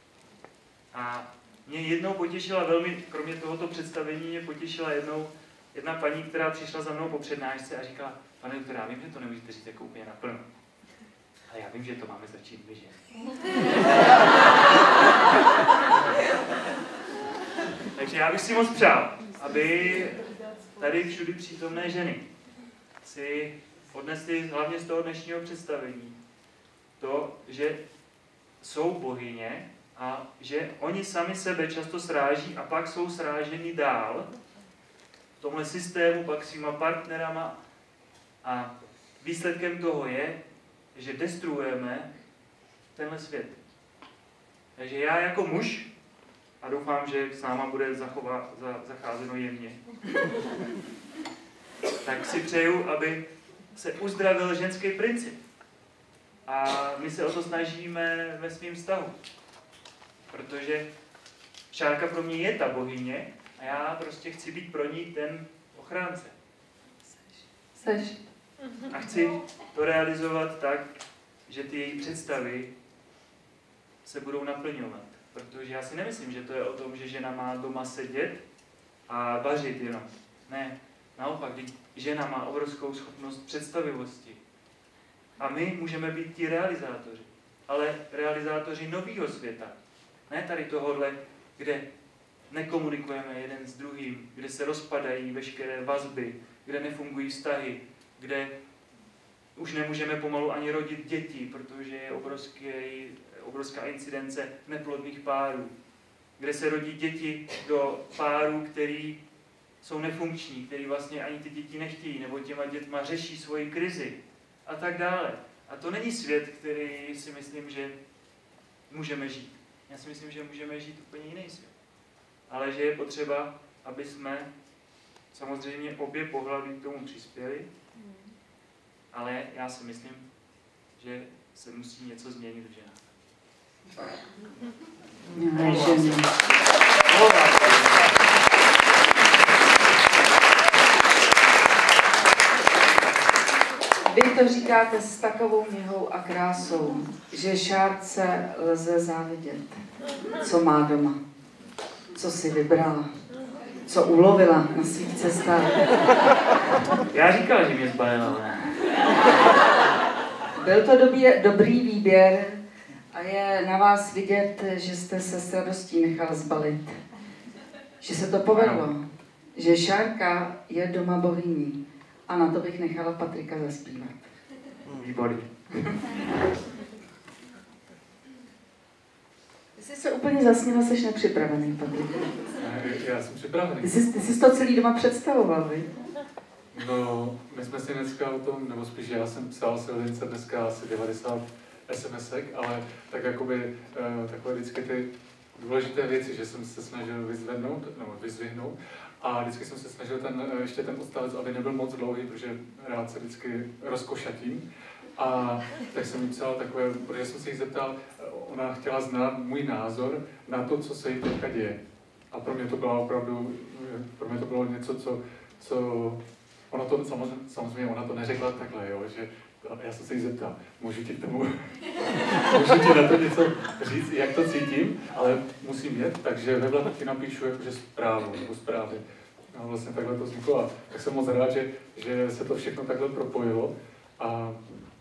A mě jednou potěšila velmi, kromě tohoto představení, mě potěšila jednou jedna paní, která přišla za mnou po přednášce a říkala, pane doktor, já vím, že to nemůžete říct jako úplně naplno. Ale já vím, že to máme začít my, že? Takže já bych si moc přál, aby tady všudy přítomné ženy si odnesli hlavně z toho dnešního představení. To, že jsou bohyně a že oni sami sebe často sráží a pak jsou sráženi dál. V tomhle systému, pak svýma partnerama. A výsledkem toho je, že destruujeme tenhle svět. Takže já jako muž, a doufám, že s náma bude zachova, za, zacházeno jemně, tak si přeju, aby se uzdravil ženský princip. A my se o to snažíme ve svém vztahu. Protože Šárka pro mě je ta bohyně a já prostě chci být pro ní ten ochránce. Seš. A chci to realizovat tak, že ty její představy se budou naplňovat. Protože já si nemyslím, že to je o tom, že žena má doma sedět a vařit jenom. Ne, naopak, žena má obrovskou schopnost představivosti. A my můžeme být ti realizátoři, ale realizátoři nového světa. Ne tady tohohle, kde nekomunikujeme jeden s druhým, kde se rozpadají veškeré vazby, kde nefungují vztahy, kde už nemůžeme pomalu ani rodit děti, protože je obrovský, obrovská incidence neplodných párů, kde se rodí děti do párů, který jsou nefunkční, který vlastně ani ty děti nechtějí, nebo těma dětma řeší svoji krizi a tak dále. A to není svět, který si myslím, že můžeme žít. Já si myslím, že můžeme žít úplně jiný svět. Ale že je potřeba, aby jsme samozřejmě obě pohlaví k tomu přispěli, ale já si myslím, že se musí něco změnit v ženách. Vy to říkáte s takovou něhou a krásou, že šárce lze závidět, co má doma, co si vybrala, co ulovila na svých cestách. Já říkal, že mě zbalila, ne? Byl to době, dobrý výběr a je na vás vidět, že jste se s radostí nechal zbalit. Že se to povedlo. Že Šárka je doma bohyní. A na to bych nechala Patrika zaspívat. Výborně. Ty jsi se úplně zasněla, jsi nepřipravený, Patrik. Já jsem připravený. Ty jsi, ty jsi to celý doma představoval, vy? No, my jsme si dneska o tom, nebo spíš já jsem psal silnice dneska asi 90 SMSek, ale tak jakoby uh, takové vždycky ty důležité věci, že jsem se snažil vyzvednout, nebo vyzvihnout. A vždycky jsem se snažil ten, eh, ještě ten odstavec, aby nebyl moc dlouhý, protože rád se vždycky rozkošatím. A tak jsem jí psal takové, protože jsem se jí zeptal, eh, ona chtěla znát můj názor na to, co se jí teďka děje. A pro mě to bylo opravdu, pro mě to bylo něco, co, co Ona to samozřejmě, samozřejmě ona to neřekla takhle, jo, že já jsem se jí zeptal, můžu ti k tomu, můžu ti na to něco říct, jak to cítím, ale musím jet, takže ve taky napíšu jakože zprávu nebo zprávy. No, vlastně takhle to vzniklo a tak jsem moc rád, že, že se to všechno takhle propojilo. A